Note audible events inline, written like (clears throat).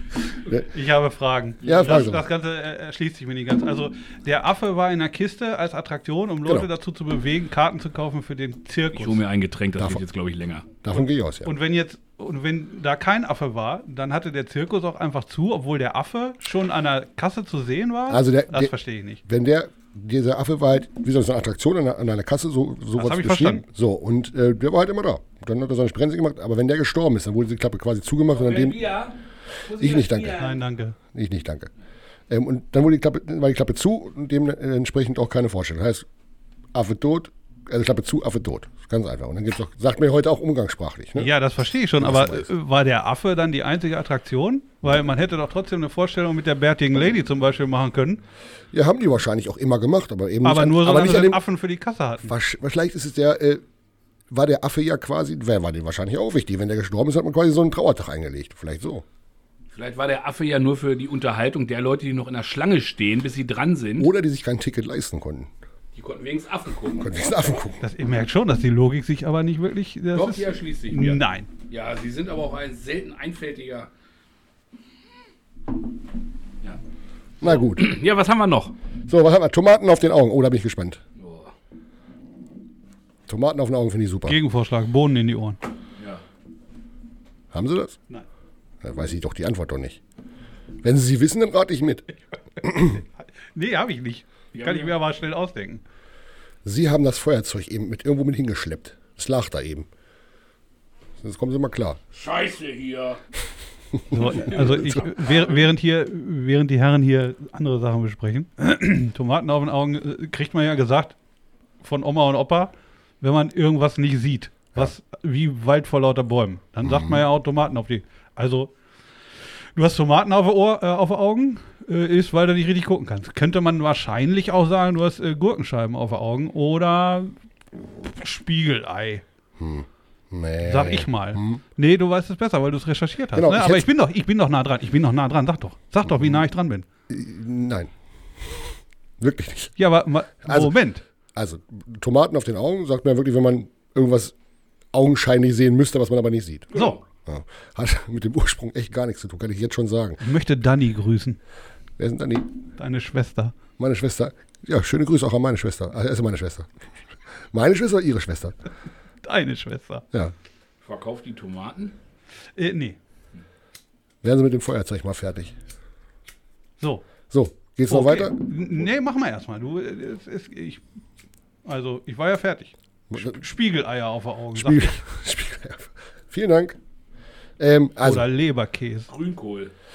Ich habe Fragen. Ja, fragen das, Sie mal. das Ganze äh, erschließt sich mir nicht ganz. Also, der Affe war in der Kiste als Attraktion, um Leute Genau. dazu zu bewegen, Karten zu kaufen für den Ich Zirkus. hole mir ein Getränk, das Davon- wird jetzt, glaube ich, länger. Davon gehe ich aus, ja. Und wenn jetzt und wenn da kein Affe war, dann hatte der Zirkus auch einfach zu, obwohl der Affe schon an der Kasse zu sehen war. Also der- das der- verstehe ich nicht. Wenn der, dieser Affe war halt, wie so eine Attraktion an, einer- an einer Kasse, so, so Das wurde hab es ich beschrieben. verstanden. So, und äh, der war halt immer da. Dann hat er seine Sprenze gemacht, aber wenn der gestorben ist, dann wurde die Klappe quasi zugemacht und an dem, ich nicht, danke. Nein, danke. Ich nicht, danke. Ähm, und dann wurde die Klappe, dann war die Klappe zu und dementsprechend auch keine Vorstellung. Das heißt, Affe tot, also Klappe zu, Affe tot. Ganz einfach. Und dann gibt's auch, sagt mir heute auch umgangssprachlich. Ne? Ja, das verstehe ich schon, Das aber weiß. äh, war der Affe dann die einzige Attraktion? Weil man hätte doch trotzdem eine Vorstellung mit der bärtigen Lady zum Beispiel machen können, Ja, haben die wahrscheinlich auch immer gemacht, aber eben aber nicht, nur aber solange nicht sie an den dem, Affen für die Kasse hatten. Wasch- Vielleicht ist es der, äh, war der Affe ja quasi, wer war den wahrscheinlich auch wichtig. Wenn der gestorben ist, hat man quasi so einen Trauertag eingelegt. Vielleicht so. Vielleicht war der Affe ja nur für die Unterhaltung der Leute, die noch in der Schlange stehen, bis sie dran sind. Oh. Oder die sich kein Ticket leisten konnten. Die konnten wenigstens Affen gucken. Konnten diesen Affen gucken. Das, ihr merkt schon, dass die Logik sich aber nicht wirklich. Das Doch, ist, die erschließt sich mir. Nein. Ja, sie sind aber auch ein selten einfältiger. Ja, Na gut. ja was haben wir noch? So, was haben wir? Tomaten auf den Augen. Oh, da bin ich gespannt. Tomaten auf den Augen finde ich super. Gegenvorschlag, Bohnen in die Ohren. Ja. Haben sie das? Nein. Da weiß ich doch die Antwort doch nicht. Wenn sie sie wissen, dann rate ich mit. Nee, habe ich nicht. Kann ich mir aber schnell ausdenken. Sie haben das Feuerzeug eben mit irgendwo mit hingeschleppt. Es lag da eben. Jetzt kommen Sie mal klar. Scheiße hier. So, also ich, währ- während, hier, während die Herren hier andere Sachen besprechen, (clears throat) Tomaten auf den Augen, äh, kriegt man ja gesagt von Oma und Opa, wenn man irgendwas nicht sieht, was wie Wald vor lauter Bäumen, dann sagt man ja auch Tomaten auf die. Also, du hast Tomaten auf, die Ohr, äh, auf die Augen, äh, ist, weil du nicht richtig gucken kannst. Könnte man wahrscheinlich auch sagen, du hast äh, Gurkenscheiben auf die Augen oder Spiegelei. Nee. Sag ich mal. Nee, du weißt es besser, weil du es recherchiert hast. Mhm. Genau, ne? ich Aber hätt- ich bin doch, ich bin doch nah dran. Ich bin doch nah dran. Sag doch. Sag doch, wie nah ich dran bin. Nein. Wirklich nicht. Ja, aber ma, Also- Moment. Also, Tomaten auf den Augen sagt man wirklich, wenn man irgendwas augenscheinlich sehen müsste, was man aber nicht sieht. So, Ja. Hat (laughs) mit dem Ursprung echt gar nichts zu tun, kann ich jetzt schon sagen. ich möchte Dani grüßen, Wer sind dann die? deine Schwester. Meine Schwester. Ja, schöne Grüße auch an meine Schwester. Ach, ist meine Schwester. Meine Schwester oder ihre Schwester? Deine Schwester. Ja. Verkauft die Tomaten? Äh, nee. Wären Sie mit dem Feuerzeug mal fertig. So. So, geht's noch okay. weiter? N- Nee, mach mal erstmal. Du, äh, es, es, ich, also, ich war ja fertig. Spiegeleier auf den Augen. sag Spiel. (laughs) Spiel. Vielen Dank. Ähm, ich. also, Oder Leberkäse. Grünkohl.